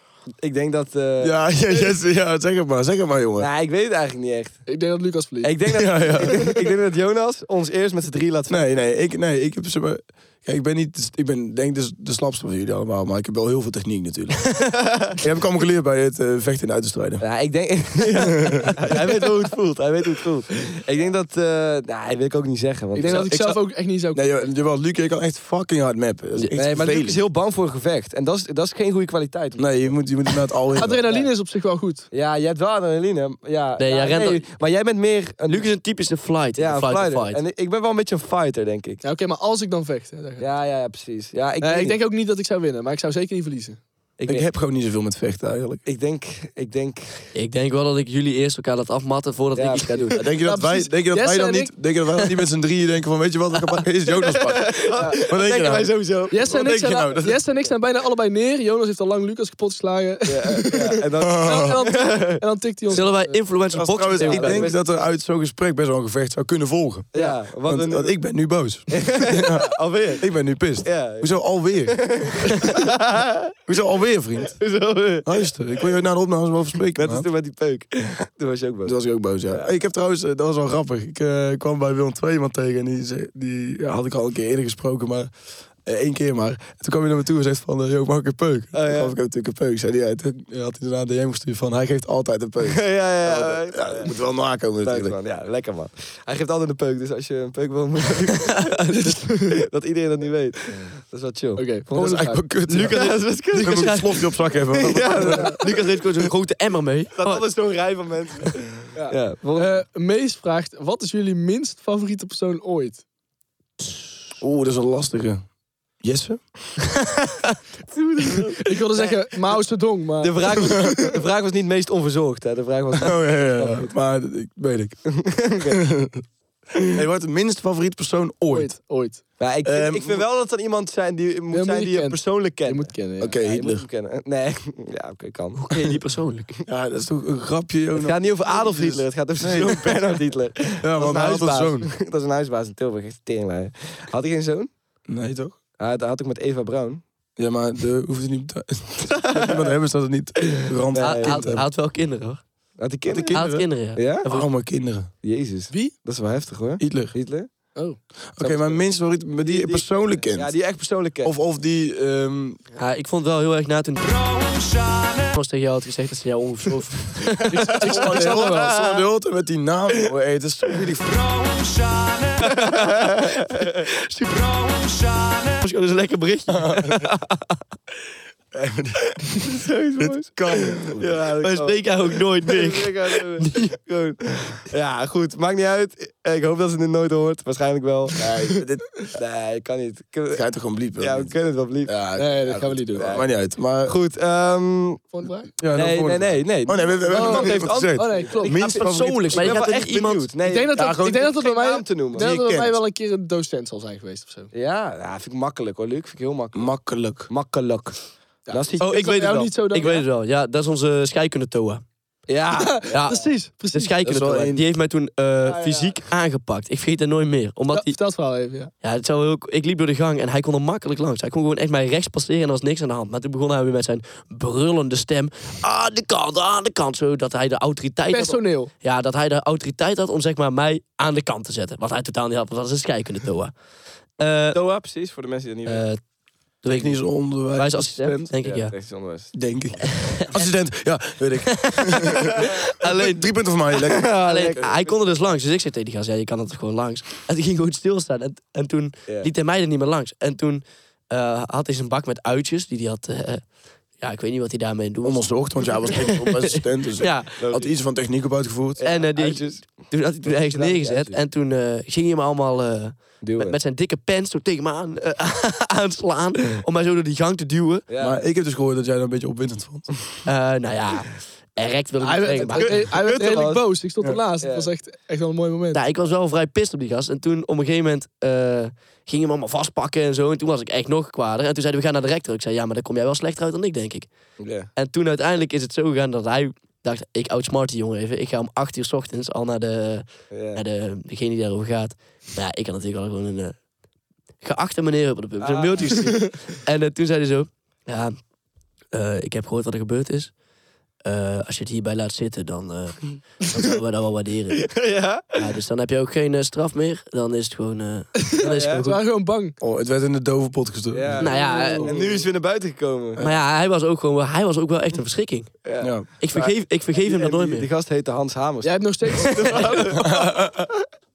Ik denk dat... eh, Ja, ja, Jester, ja, zeg het maar, zeg het maar, jongen. Nou, ik weet het eigenlijk niet echt. Ik denk dat Lucas verliest. Ik denk dat, Ja, ja. ik, denk- ik denk dat Jonas ons eerst met z'n drie laat Nee, nee, ik, nee, ik heb zeg maar- Kijk, ik ben niet, ik ben denk de, de slapste van jullie allemaal, maar ik heb wel heel veel techniek natuurlijk. Die heb ik allemaal geleerd bij het eh, vechten in uiterstrijden. Ja, ik denk... Ja. Hij weet wel hoe het voelt. Hij weet hoe het voelt. Ik denk dat... eh nou, dat wil ik ook niet zeggen. Want Ik denk dat ik, ik zelf zou- ook echt niet zou Nee, joh, jawel, Luc, je kan echt fucking hard mappen. Dat is echt Nee, maar Luc vervelend. is heel bang voor een gevecht. En dat is, dat is geen goede kwaliteit. Nee, je moet, je moet inderdaad al in. Adrenaline is op zich wel goed. Ja, je hebt wel adrenaline. Ja, Nee, jij rent maar jij bent meer... Een, Luc is een typisch een flight. ja, een een flight, fighter. of flight. En ik ben wel een beetje een fighter, denk ik. Ja, Oké, maar als ik dan vecht. Hè, daar gaat- Ja, ja, ja precies. Ja, ik, Eh, weet ik denk niet. ook niet dat ik zou winnen, maar ik zou zeker niet verliezen. Ik, Ik denk- heb gewoon niet zoveel met vechten eigenlijk. ik denk... Ik denk... Ik denk wel dat ik jullie eerst elkaar laat afmatten voordat Ja, ik iets ga doen. Ja, denk je dat Ja, wij, precies. denk je dat Jesse wij dan en niet, denk je dat wij dan niet met z'n drieën denken van, weet je wat, ik ga is Jonas pakken. Wat denk je nou? sowieso. Jesse en, denk ik je zijn, nou? Dat- Jesse en ik zijn bijna allebei neer. Jonas heeft al lang Lucas kapot geslagen. nou? en dan... En, dan, en dan tikt hij ons. Zullen wij influencer Dat is trouwens- boxen tegen Dus ik elkaar doen? denk dat er uit zo'n gesprek best wel een gevecht zou kunnen volgen. Ja, wat Want, een... want ik ben nu boos. Alweer. Ik ben nu pist. Ja. Hoezo alweer? Hoezo alweer, vriend? Zo. Luister, ik wil je na de opnames wel verspreken. Net als toen met die peuk. Toen was je ook boos. Toen was ik ook boos, ja. Hey, ik heb trouwens, eh, dat was wel grappig. Ik eh, kwam bij Willem II iemand tegen en die, ze- die ja, had ik al een keer eerder gesproken, maar eh, één keer maar. En toen kwam hij naar me toe en zei van, eh, yo, mag ik een peuk? Oh, ja. Toen gaf ik hem natuurlijk een peuk. Zei die, ja, toen had hij daarna een DM gestuurd van, hij geeft altijd een peuk. Ja, ja, ja. Ja, dat moet wel nakomen Leuk, natuurlijk. man. Ja, lekker man. Hij geeft altijd een peuk, dus als je een peuk wil, moet je- dat iedereen dat nu weet. Dat is wel chill. Oké, Dat is volgende vraag. eigenlijk wel kut. Lucas, Ja, dat is best kut. ik moet een slofje op zak hebben. want dat- Lucas heeft gewoon zo'n grote emmer mee. Dat alles zo'n rij van mensen. Ja. volgende- Eh, Mees vraagt, wat is jullie minst favoriete persoon ooit? Oeh, dat is een lastige. Jesse? Ik wilde zeggen Mao Zedong, maar... de, vraag was, de vraag was niet meest onverzorgd, hè. De vraag was... Oh ja, ja, ja. Maar dat ik, weet ik. hey, wat de minst favoriete persoon ooit? Ooit, ooit. Ja, ik, vind, Ehm, ik vind wel dat dat iemand zijn die, moet zijn moet je die je kennen. persoonlijk kent. Je moet kennen, ja. Oké, Ja, je moet Hitler. hem kennen. Nee, ja, oké, kan. Nee, niet persoonlijk. Ja, dat is toch een grapje, Het Jonas? gaat niet over Adolf Hitler, het gaat over zoon Bernhard Hitler. Ja, Dat is een want hij had een huisbaas. zoon. Dat is een huisbaas in Tilburg, echt teringlaaier. Had hij geen zoon? Nee, toch? Hij had, had ook met Eva Braun. Ja, maar de hoeft het niet... Iemand hebben ze dat het niet rand Nee, Hij kind hij- hij hebben. had wel kinderen hoor. Had hij kinderen? Hij had kinderen, ja. Ja? Arme kinderen. Jezus. Wie? Dat is wel heftig hoor. Hitler. Hitler? Oké, maar minst favoriet, maar die je persoonlijk kent. Ja, die je echt persoonlijk kent. Of, of die... ehm, Ja, ik vond het wel heel erg na toen... Als tegen jou had gezegd dat ze jou ongeveer... ik snap ik snap wel. Ik snap de hele tijd met die naam. hoor. Hey, het is zo moeilijk. Dat is een lekker berichtje. Dit kan. Ja, dat Wij kan. spreken haar ook nooit meer. Gewoon. Ja, goed. Maakt niet uit. Ik hoop dat ze dit nooit hoort. Waarschijnlijk wel. Nee, dit Nee, kan niet. dit ga je toch gewoon bliepen? Ja, we kunnen het wel blieft. Ja, Nee, dat ja, gaan we niet doen. Maakt niet uit. Maar Goed, ehm... Volgende vraag? Ja, dan Nee, voor- nee, nee, nee. Oh nee, we we- we hebben nog heeft niet wat gezegd. Oh nee, klopt. Minst Persoonlijk, maar je Ik ben gaat wel er echt niet iemand... benieuwd. Nee, ik denk dat ja, dat, gewoon ik denk dat, dat bij geen mij, naam te noemen. ik denk Die dat je dat bij mij kent. wel een keer een docent zal zijn geweest of zo. Ja, ja, vind ik makkelijk hoor, Luc. Vind ik heel makkelijk. Makkelijk. Makkelijk. Dat is iets... Oh, ik dat weet het jou wel. niet zo dan- Ik weet het wel. Ja, dat is onze scheikunde Toa. Ja, Ja, Precies, precies. de scheikunde. Die heeft mij toen eh, fysiek aangepakt. Ik vergeet dat nooit meer. Omdat Ja, die, vertel het verhaal even, ja. ja, het zou heel, ik liep door de gang en hij kon er makkelijk langs. Hij kon gewoon echt mij rechts passeren en er was niks aan de hand. Maar toen begon hij weer met zijn brullende stem. Aan de kant, aan de kant. Zodat hij de autoriteit had Personeel. Ja, dat hij de autoriteit had om zeg maar, mij aan de kant te zetten. Wat hij totaal niet had, want dat is een scheikunde Toa. Eh Doa, precies, voor de mensen die dat niet eh doe ik Niet zo'n onderwijs. wijsassistent, denk ik, Eh, ja. weten. Ja, anders. Denk ik. Assistent, ja, weet ik. Alleen, Drie punten voor mij, lekker. alleen hij kon er dus langs. Dus ik zei tegen die gast, ja, je kan er toch gewoon langs. En toen ging gewoon stilstaan. En, en toen Ja. liet hij mij er niet meer langs. En toen eh, had hij zijn bak met uitjes, die hij had... eh, ja, ik weet niet wat hij daarmee doet. Onderzocht, want jij was technisch op assistent. Dus Ja, had iets van techniek op uitgevoerd. en eh, die, Uitjes. toen had hij toen ergens Ja, neergezet. uitjes. En toen eh, ging hij me allemaal... eh, met, met zijn dikke pens zo tegen me aan, eh, aanslaan. Om mij zo door die gang te duwen. Ja. Maar ik heb dus gehoord dat jij dat een beetje opwindend vond. Eh, nou ja, erect wil ik Hij niet werd, zeggen. hij Maar... werd- hij werd redelijk boos. Ik stond ernaast. Ja. Het was echt, echt wel een mooi moment. Nou, ik was wel vrij pist op die gast. En toen op een gegeven moment eh, ging hem allemaal vastpakken en zo. En toen was ik echt nog kwader. En toen zei hij, we gaan naar de rector. Ik zei, ja, maar dan kom jij wel slechter uit dan ik, denk ik. Ja. En toen uiteindelijk is het zo gegaan dat hij dacht, ik outsmart die jongen even. Ik ga om acht uur 's ochtends al naar, de, Ja. naar de, degene die daarover gaat. Maar ja, ik had natuurlijk al gewoon een eh, geachte meneer op de pub. Zo'n Ah. mailtje gestuurd. en eh, toen zei hij zo, ja, eh, ik heb gehoord wat er gebeurd is. Eh, als je het hierbij laat zitten, dan, eh dan zouden we dat wel waarderen. Ja. Ja, dus dan heb je ook geen eh, straf meer. Dan is het gewoon. eh, dan is het gewoon We goed. waren gewoon bang. Oh, het werd in de dove pot gestopt. Ja. Nou ja, eh, En nu is het weer naar buiten gekomen. maar ja, hij was ook gewoon. Hij was ook wel echt een verschrikking. Ja. Ja. Ik vergeef, ik vergeef hem dat nooit Die meer. gast heette Hans Hamers. Jij hebt nog steeds...